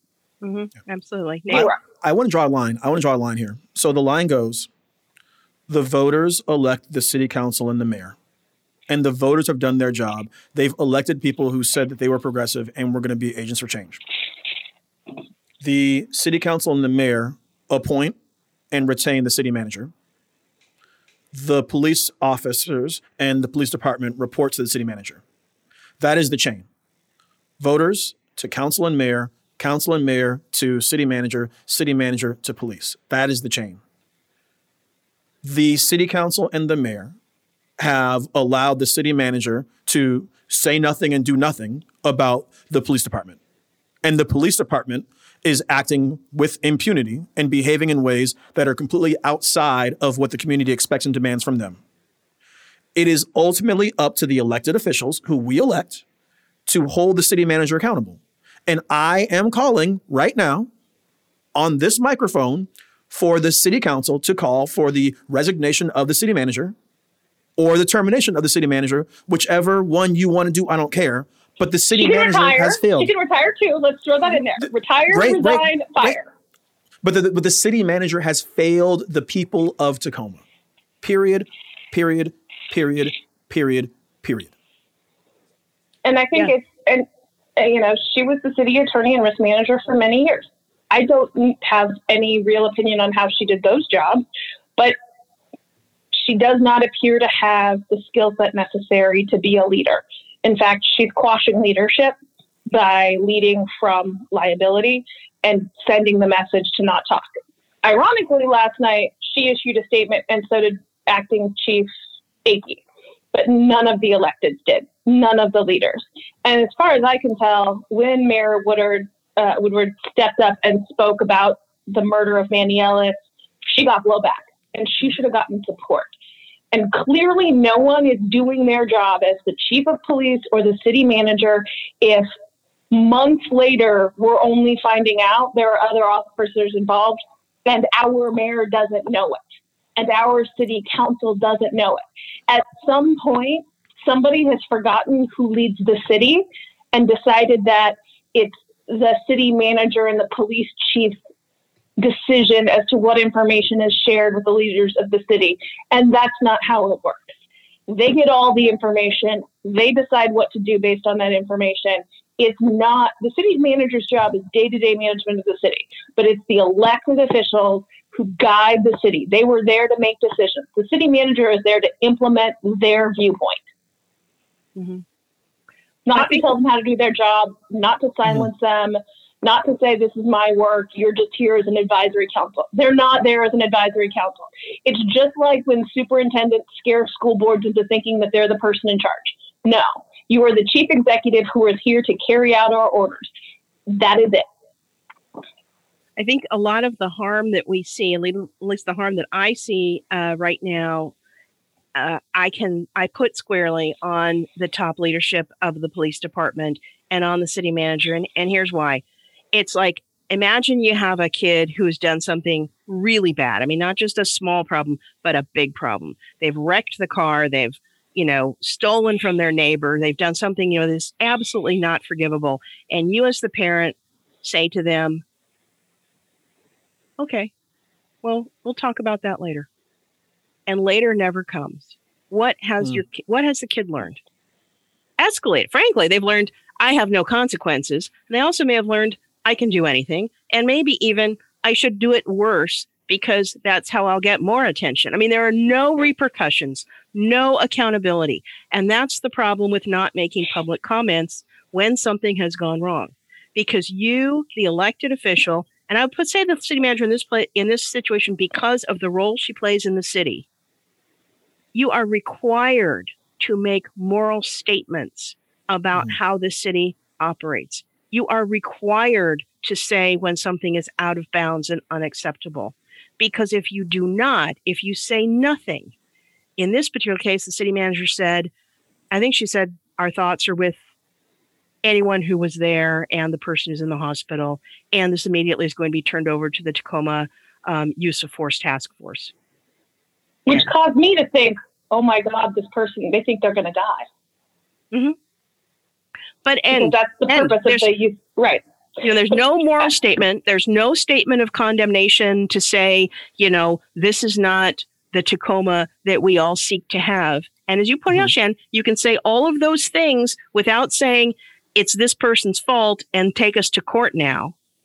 Mm-hmm. Absolutely. I, I want to draw a line. I want to draw a line here. So the line goes the voters elect the city council and the mayor and the voters have done their job. They've elected people who said that they were progressive and were going to be agents for change. The city council and the mayor appoint and retain the city manager. The police officers and the police department report to the city manager. That is the chain. Voters to council and mayor, council and mayor to city manager, city manager to police. That is the chain. The city council and the mayor have allowed the city manager to say nothing and do nothing about the police department. And the police department is acting with impunity and behaving in ways that are completely outside of what the community expects and demands from them. It is ultimately up to the elected officials who we elect to hold the city manager accountable. And I am calling right now on this microphone for the city council to call for the resignation of the city manager or the termination of the city manager, whichever one you want to do. I don't care. But the city She can manager retire. has failed. She can retire too. Let's throw that in there. Retire, Great, great, resign, great. fire. But the, but the city manager has failed the people of Tacoma. Period, period, period, period, period. And I think Yeah. it's and uh, you know she was the city attorney and risk manager for many years. I don't have any real opinion on how she did those jobs, but she does not appear to have the skill set necessary to be a leader. In fact, she's quashing leadership by leading from liability and sending the message to not talk. Ironically, last night she issued a statement, and so did acting chief Ake, but none of the electeds did. None of the leaders. And as far as I can tell, when Mayor Woodard uh, Woodward stepped up and spoke about the murder of Manny Ellis, she got blowback, and she should have gotten support. And clearly, no one is doing their job as the chief of police or the city manager if months later we're only finding out there are other officers involved and our mayor doesn't know it and our city council doesn't know it. At some point, somebody has forgotten who leads the city and decided that it's the city manager and the police chief's decision as to what information is shared with the leaders of the city. And that's not how it works. They get all the information, they decide what to do based on that information. It's not the city manager's job is day to day management of the city, but it's the elected officials who guide the city. They were there to make decisions. The city manager is there to implement their viewpoint, Mhm. not to tell them how to do their job, not to silence them, not to say this is my work. You're just here as an advisory council. They're not there as an advisory council. It's just like when superintendents scare school boards into thinking that they're the person in charge. No, you are the chief executive who is here to carry out our orders. That is it. I think a lot of the harm that we see, at least the harm that I see uh, right now, uh, I can I put squarely on the top leadership of the police department and on the city manager, and and here's why. It's like imagine you have a kid who's done something really bad. I mean, not just a small problem, but a big problem. They've wrecked the car. They've you know stolen from their neighbor. They've done something you know that's absolutely not forgivable. And you, as the parent, say to them, okay, well, we'll talk about that later. And later never comes. What has Hmm. your what has the kid learned? Escalate. Frankly, they've learned I have no consequences. And they also may have learned I can do anything, and maybe even I should do it worse because that's how I'll get more attention. I mean, there are no repercussions, no accountability, and that's the problem with not making public comments when something has gone wrong, because you, the elected official, and I would put say the city manager in this play in this situation because of the role she plays in the city. You are required to make moral statements about Mm. how the city operates. You are required to say when something is out of bounds and unacceptable. Because if you do not, if you say nothing, in this particular case, the city manager said, I think she said, our thoughts are with anyone who was there and the person who's in the hospital. And this immediately is going to be turned over to the Tacoma um, Use of Force Task Force. Which caused me to think, oh my God, this person, they think they're going to die. But Because and that's the and purpose of there's- the use. Right. you know, there's no moral statement. There's no statement of condemnation to say, you know, this is not the Tacoma that we all seek to have. And as you point out, mm-hmm. Shan, you can say all of those things without saying it's this person's fault and take us to court now.